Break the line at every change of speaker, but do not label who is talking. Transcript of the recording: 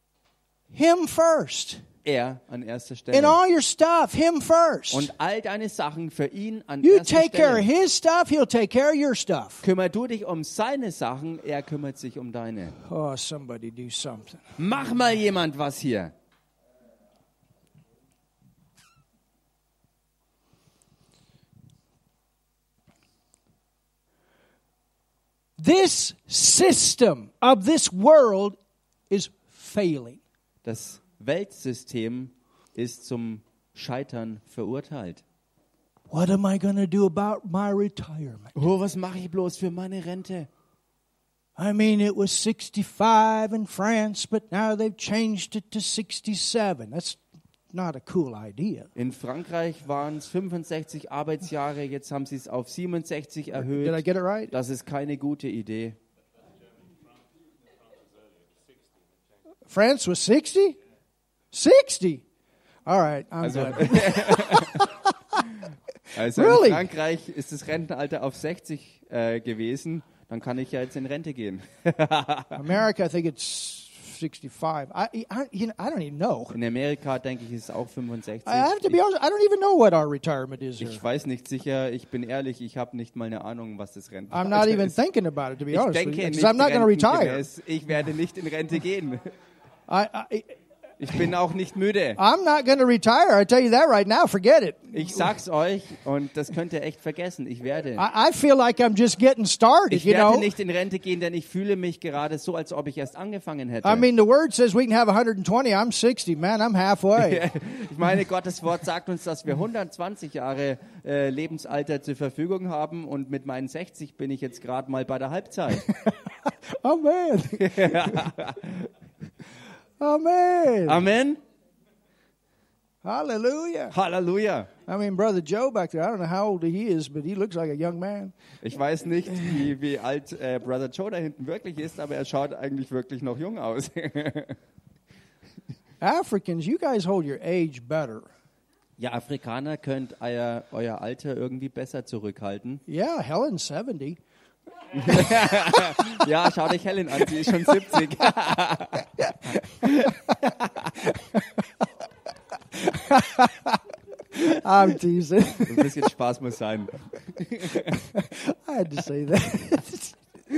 Him first.
Er an erster
In
Stelle.
all your stuff, him first.
Und all deine Sachen für ihn an
You
erster
take care of
Stelle.
his stuff, he'll take care of your stuff.
Kümmer du dich um seine Sachen, er kümmert sich um deine.
Oh, somebody do something.
Mach mal jemand was hier.
This system of this world is failing.
Das Weltsystem ist zum Scheitern verurteilt.
What am I going to do about my retirement?
Oh, was mache ich bloß für meine Rente?
I mean, it was 65 in France, but now they've changed it to 67. That's not a cool idea.
In Frankreich waren es 65 Arbeitsjahre, jetzt haben sie es auf
Did
67
I
erhöht.
get it right?
Das ist keine gute Idee.
France was 60? 60. All right, I'm
Also,
done.
also
Really?
in Frankreich ist das Rentenalter auf 60 äh, gewesen. Dann kann ich ja jetzt in Rente gehen.
America, I think it's 65. I, I, you know, I don't even know.
In Amerika denke ich ist es auch 65.
I have to be honest, I don't even know what our retirement is
ich,
here.
ich weiß nicht sicher. Ich bin ehrlich, ich habe nicht mal eine Ahnung, was das Rentenalter
I'm not even
ist.
thinking about it, to be
Ich
honest.
denke
Because
nicht
I'm not going to retire.
rentengemäß. Ich werde nicht in Rente gehen.
I, I,
Ich bin auch nicht müde.
I'm not going to retire. I tell you that right now. Forget it.
Ich sag's euch und das könnt ihr echt vergessen. Ich werde.
I, I feel like I'm just getting started,
Ich
you
werde
know?
nicht in Rente gehen, denn ich fühle mich gerade so, als ob ich erst angefangen hätte.
I mean, the word says we can have 120. I'm 60, man. I'm halfway.
Ich meine, Gottes Wort sagt uns, dass wir 120 Jahre äh, Lebensalter zur Verfügung haben und mit meinen 60 bin ich jetzt gerade mal bei der Halbzeit.
Oh, Amen. Oh, Amen.
Amen.
Hallelujah.
Halleluja.
I mean, Brother Joe back there, I don't know how old he is, but he looks like a young man.
Ich weiß nicht, wie, wie alt äh, Brother Joe da hinten wirklich ist, aber er schaut eigentlich wirklich noch jung aus.
Africans, you guys hold your age better.
ja, Afrikaner könnt euer, euer Alter irgendwie besser zurückhalten.
Yeah, Helen's 70.
Ja, schau dich Helen an, sie ist schon 70.
I'm teasing.
Ein bisschen Spaß muss sein.
I had to say that.